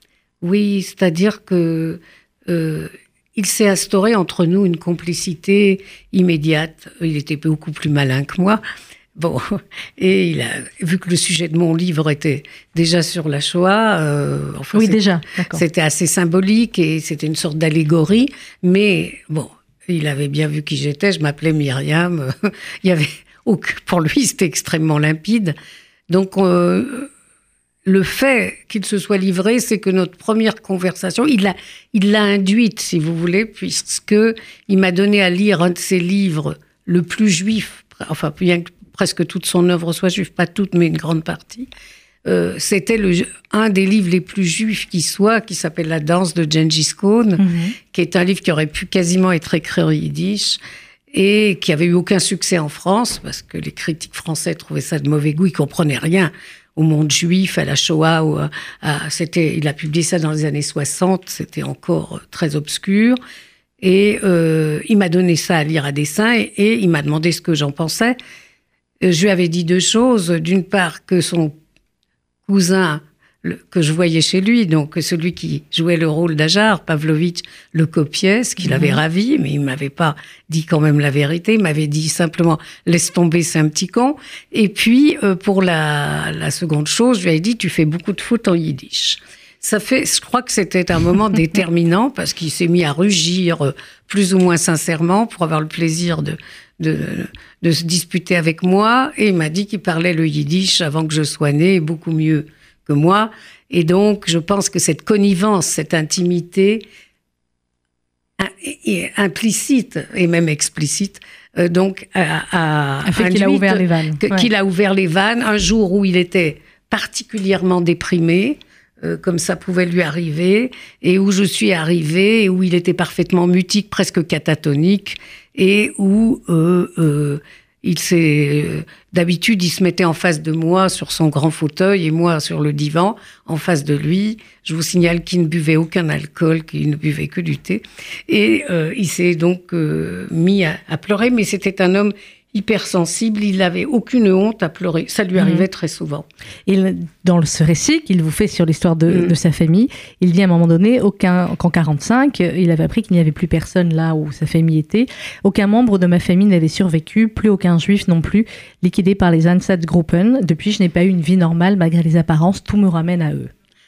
Oui, c'est-à-dire que il s'est instauré entre nous une complicité immédiate. Il était beaucoup plus malin que moi. Bon, et il a vu que le sujet de mon livre était déjà sur la Shoah. Euh, oui, déjà. C'était assez symbolique et c'était une sorte d'allégorie. Mais bon, il avait bien vu qui j'étais. Je m'appelais Myriam. il y avait pour lui, c'était extrêmement limpide. Donc, euh, le fait qu'il se soit livré, c'est que notre première conversation, il l'a, il l'a induite, si vous voulez, puisque il m'a donné à lire un de ses livres, le plus juif, enfin bien que presque toute son œuvre soit juive, pas toute, mais une grande partie. Euh, c'était le, un des livres les plus juifs qui soit, qui s'appelle La danse de Gengis Khan, mhm. qui est un livre qui aurait pu quasiment être écrit en yiddish et qui avait eu aucun succès en France parce que les critiques français trouvaient ça de mauvais goût, ils comprenaient rien au monde juif, à la Shoah. C'était, il a publié ça dans les années 60, c'était encore très obscur. Et euh, il m'a donné ça à lire à dessin et, il m'a demandé ce que j'en pensais. Euh, je lui avais dit deux choses. D'une part, que son cousin que je voyais chez lui, donc celui qui jouait le rôle d'Ajar, Pavlovitch, le copiait, ce qui l'avait mhm. ravi, mais il m'avait pas dit quand même la vérité, il m'avait dit simplement laisse tomber, c'est un petit con. Et puis euh, pour la, la seconde chose, je lui avais dit tu fais beaucoup de foot en yiddish. Ça fait, je crois que c'était un moment déterminant parce qu'il s'est mis à rugir euh, plus ou moins sincèrement pour avoir le plaisir de, de, de se disputer avec moi et il m'a dit qu'il parlait le yiddish avant que je sois né, beaucoup mieux moi. Et donc, je pense que cette connivence, cette intimité implicite et même explicite, euh, donc, a, qu'il a ouvert les vannes. Qu'il a ouvert les vannes un jour où il était particulièrement déprimé, euh, comme ça pouvait lui arriver, et où je suis arrivée, et où il était parfaitement mutique, presque catatonique, et où euh, il s'est euh, d'habitude, il se mettait en face de moi sur son grand fauteuil et moi sur le divan en face de lui. Je vous signale qu'il ne buvait aucun alcool, qu'il ne buvait que du thé. Et euh, il s'est donc euh, mis à, pleurer, mais c'était un homme hypersensible, il n'avait aucune honte à pleurer. Ça lui arrivait mhm. très souvent. Il, dans ce récit qu'il vous fait sur l'histoire de, mhm. sa famille, il dit à un moment donné qu'en 45, il avait appris qu'il n'y avait plus personne là où sa famille était. Aucun membre de ma famille n'avait survécu, plus aucun juif non plus, liquidé par les Einsatzgruppen. Depuis, je n'ai pas eu une vie normale malgré les apparences, tout me ramène à eux.